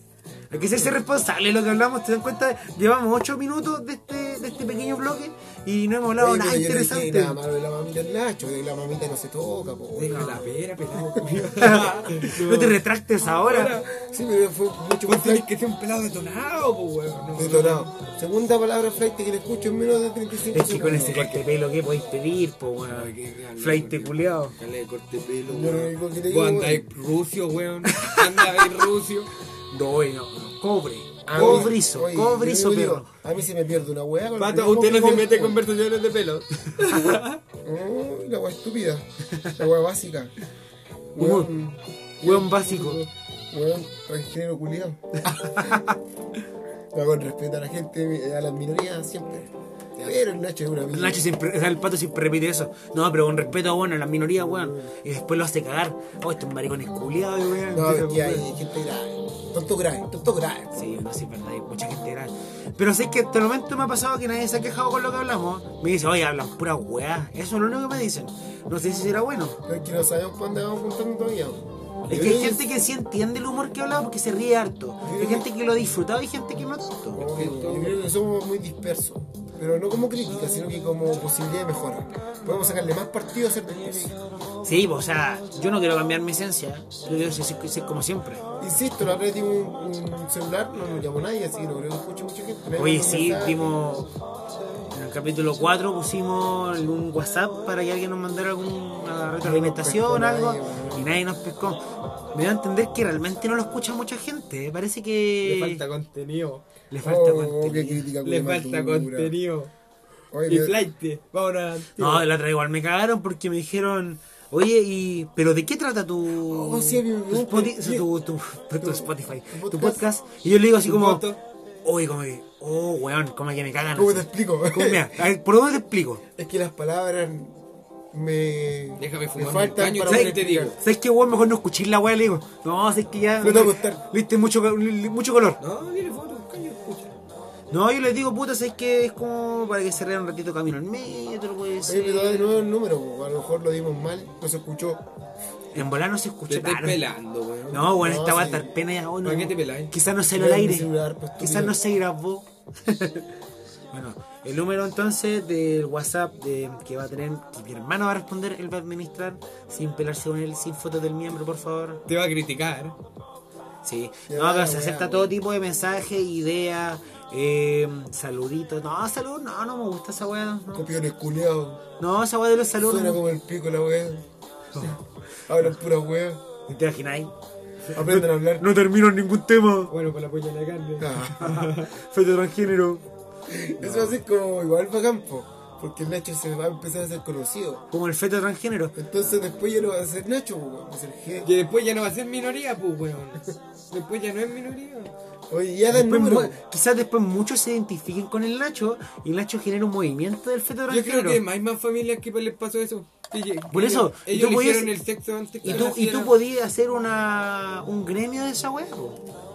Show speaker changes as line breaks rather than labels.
Hay que serse responsable de lo que hablamos, ¿te dan cuenta? Llevamos 8 minutos de este, de este pequeño bloque y no hemos hablado
Oye,
nada
pero yo no dije
interesante.
Nada malo de la mamita del Nacho, de que la mamita no se toca, po. güey.
Deja la pera, pelado.
no te retractes ahora.
Sí, pero fue mucho
Vos
más
tenés que ser un pelado detonado, pues, güey. No,
Detonado. Segunda palabra flight que le escucho en menos de 35
Es que con
segundos.
ese corte de pelo, ¿qué podéis pedir, po,
no,
weón?
que- que-
Flaite
que-
culiao.
que le corte pelo,
Yo lo
güey.
único que te digo,
Vos andáis rucio, güey. Andáis rucio.
No, güey, no, no. Cobre.
A mí-
Cobrizo,
Ah, oye,
cobrizo,
yo digo,
perro.
A mí se me pierde una weá. con el
Pato,
primer
usted no se
Pokémon,
mete en
weón.
conversaciones de pelo.
Oh, la weá estúpida. La weá básica. Weón,
Weón básico.
weón, transgénero culiado. Va con respeto a la gente, a las minorías siempre. Pero el Nacho es una
El
minoría.
Nacho siempre, o sea, el pato siempre repite eso. No, pero con respeto, bueno, a las minorías, weón. Y después lo hace cagar. Oh, estos maricones culiados, weón.
No,
Empieza,
es que hay
weón.
gente grave. Tonto grave, tonto grave.
Sí, no sí, es verdad, hay mucha gente grave. Pero sé que hasta el momento me ha pasado que nadie se ha quejado con lo que hablamos. Me dice, oye, hablan pura weá. Eso es lo único que me dicen. No sé si será bueno.
Pero es que no sabemos para dónde vamos apuntando todavía.
Es que hay gente que sí entiende el humor que hablaba porque se ríe harto. Hay gente que lo ha disfrutado y gente que no tanto.
Yo creo que somos muy dispersos. Pero no como crítica, sino que como posibilidad de mejora. Podemos sacarle más partido a ser dispersos.
Sí, pues, o sea, yo no quiero cambiar mi esencia. Yo quiero ser, ser- ser como siempre.
Insisto, la otra vez dimos un, un celular, no nos llamó nadie, así que no creo que escuche mucha gente. Nadie
Oye,
nos
sí,
mensaje.
dimos. En el capítulo 4 pusimos un WhatsApp para que alguien nos mandara alguna retroalimentación, algo, y nadie nos pescó. Me dio a entender que realmente no lo escucha mucha gente. ¿eh? Parece que.
Le falta contenido.
Le
Oh,
falta
qué
contenido.
crítica,
Le
culiá,
falta
madura.
contenido.
Oye,
Y
pero-
flight. Vámonos.
No, la otra igual me cagaron porque me dijeron, oye, y ¿pero de qué trata tu,
Oh, sí, mi-
tu, Spoti-
sí.
tu, tu- tu Spotify,
tu
tu
podcast?
podcast? Y yo le digo así
Tu
como,
voto.
oye, como que, oh, weón, como que me cagan.
¿Cómo
así.
te explico?
Como, mira, a ver, ¿por dónde te explico?
Es que las palabras me,
Déjame
me
fumarme
faltan
el caño,
para
¿sabes?
poder explicar.
¿Sabes qué, weón? Mejor no escuchar la weá, le digo, no, sé que ya...
No te va a gustar.
Viste, mucho, ca- li- li- mucho color.
No, tiene fotos, caño, escucha.
No, yo les digo, puta, ¿sabes qué? Es como para que se rean un ratito camino al metro, pues...
Oye, pero de nuevo el número, po. a lo mejor lo dimos mal, no se escuchó.
En volar no se
Te
escucha
estoy
claro.
pelando, weón.
No, bueno,
No,
esta va a
sí.
estar pena ya. Oh, no.
¿Para qué te peláis?
Quizás no salió
Mira
al
mi
aire.
celular, pues,
Quizás
estúpido.
no se grabó. bueno, el número entonces del WhatsApp de- que va a tener, que mi hermano va a responder, él va a administrar, sin pelarse con él, sin fotos del miembro, por favor.
Te va a criticar.
Sí.
Ya
No,
va,
pero se
weá,
acepta
weá.
todo tipo de mensajes, ideas, eh, saluditos. No, salud, no, no me gusta esa weá. No,
Copiones culeados.
No, esa weá de los saludos.
Suena como el pico la weá. Hablan pura weá.
no- ¿Te imagináis?
Aprendan a hablar.
No termino ningún tema.
Bueno, para la polla de la carne.
Ah,
Feto transgénero.
Eso va a ser como igual para campo. Porque el Nacho se va a empezar a ser conocido.
Como el feto transgénero.
Entonces después ya no va a ser Nacho, po, weón, va a ser G.
Que después ya no va a ser minoría, pues, weón. Después ya no es minoría.
Oye, ya da el
Después
número.
mu- quizás después muchos se identifiquen con el Nacho y el Nacho genera un movimiento del feto
Yo creo
transgénero.
que hay más familias que les pasó eso. Que ye-
Por
que
eso, y
ellos
tú podías-
eligieron el sexo antes que
Y tú, y tú
nacieran.
podías hacer una, un gremio de esa weá, po.